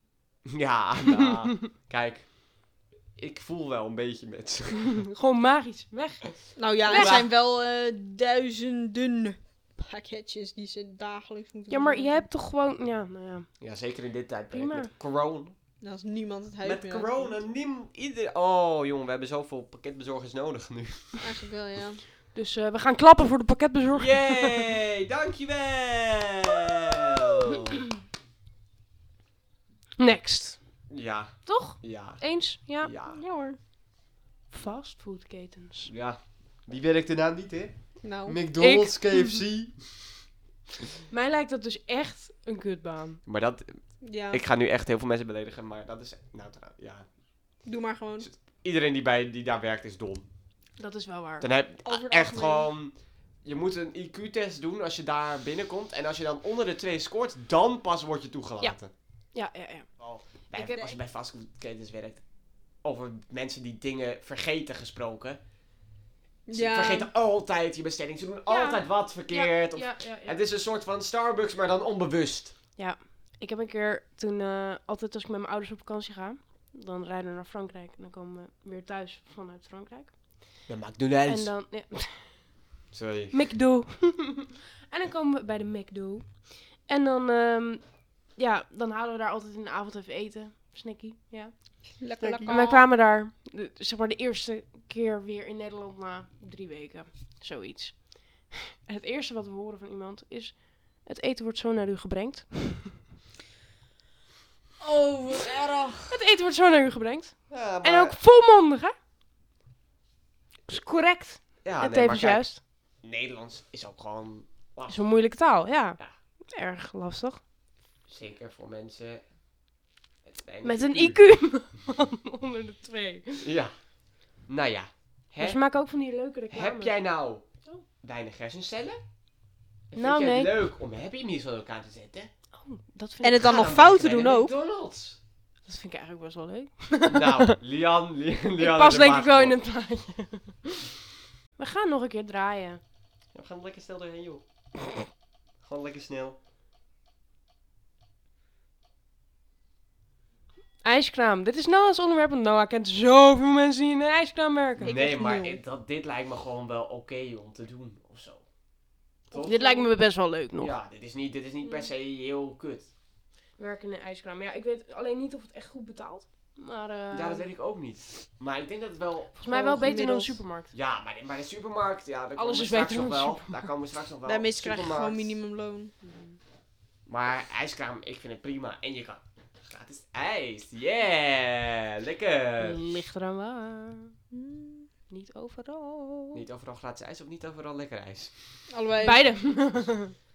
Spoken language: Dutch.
Ja, nou, kijk. Ik voel wel een beetje met ze. Gewoon magisch, weg. Nou ja, er Weg. zijn wel eh, duizenden pakketjes die ze dagelijks moeten Ja, maar bezorgen. je hebt toch gewoon... Ja, nou ja. Ja, zeker in dit tijdperk. Prima. Met corona. Dan is Nou, niemand het huis Met meer aan corona, niem ieder... Oh, jongen, we hebben zoveel pakketbezorgers nodig nu. komt. Eigenlijk wel, ja. Dus eh, we gaan klappen voor de pakketbezorger. Yay, dankjewel! Next. Ja, Toch? ja, Eens? Ja. ja. Ja hoor. Fastfoodketens. Ja, wie werkt er nou niet, hè? Nou, McDonald's, KFC. Mij lijkt dat dus echt een kutbaan. Maar dat... ja. Ik ga nu echt heel veel mensen beledigen, maar dat is... Nou, tra- ja. Doe maar gewoon. Iedereen die, bij, die daar werkt is dom. Dat is wel waar. Dan heb Over het echt algemeen. gewoon... Je moet een IQ-test doen als je daar binnenkomt. En als je dan onder de twee scoort, dan pas word je toegelaten. Ja, ja, ja. Oh, bij- Ik heb- als je bij fastfoodketens werkt. Over mensen die dingen vergeten gesproken. Ze Ja. vergeten altijd je bestelling. Ze doen altijd wat verkeerd. of- Ja, ja, ja. Het is een soort van Starbucks, maar dan onbewust. Ik heb een keer toen, eh, altijd als ik met mijn ouders op vakantie ga, dan rijden we naar Frankrijk. En dan komen we weer thuis vanuit Frankrijk. De En McDonald's. dan, ja, Sorry. McDo. en dan komen we bij de McDo. En dan, ehm, ja, dan halen we daar altijd in de avond even eten. Snicky, ja. Lekker, lekker. En wij kwamen daar, de- zeg maar, de eerste keer weer in Nederland na drie weken. Zoiets. En het eerste wat we horen van iemand is... Het eten wordt zo naar u gebrengd. Oh, wat erg. Het eten wordt zo naar u gebrengd. Ja, maar, En ook volmondig, hè? Is correct. het ja, Ah, nee, maar tevens kijk, juist. Nederlands is ook gewoon ah, Is een moeilijke taal, ja. Ja. Erg lastig. zeker voor mensen... met weinig Met een IQ. man, onder de twee. Ja. Nou ja. Hè? Maar ze maken Dus ook van die leuke reclames. Heb jij nou Oh. weinig hersencellen? En Nou, Vind jij het nee. leuk om happy meals aan elkaar te zetten? Oh, dat vind, En ik, het dan Ga nog dan fouten lekker bij doen de ook. McDonald's. dat vind ik eigenlijk best wel leuk. nou, Lian, Lian, Lian. ik is pas een denk ik wel in maagdbol. het plaatje. We gaan nog een keer draaien. Ja, we gaan er lekker snel doorheen, joh. Gewoon lekker snel. IJskraam. Dit is Noah's onderwerp, want Noah kent zoveel mensen die in een ijskraam werken. Ik nee, echt maar nul. ik- dat, dit lijkt me gewoon wel oké om te doen, of zo. Toch? Dit lijkt me best wel leuk nog. Ja, dit is, niet, dit is niet per se heel kut. Werken in een ijskraam. Ja, ik weet alleen niet of het echt goed betaalt. Maar eh, ja, dat weet ik ook niet. Maar ik denk dat het wel... volgens mij wel beter dan een Gemiddeld. supermarkt. Ja, maar, de- maar de supermarkt, ja, Alles daar komen we is straks beter nog dan de wel. Daar komen we straks nog wel. Bij meesten krijg je gewoon Supermarkt. minimumloon. Maar ijskraam, ik vind het prima. En je kan gratis ijs. Yeah, lekker. Ligt eraan waar. Hmm. Niet overal. Niet overal gratis ijs of niet overal lekker ijs. Allebei. Beide.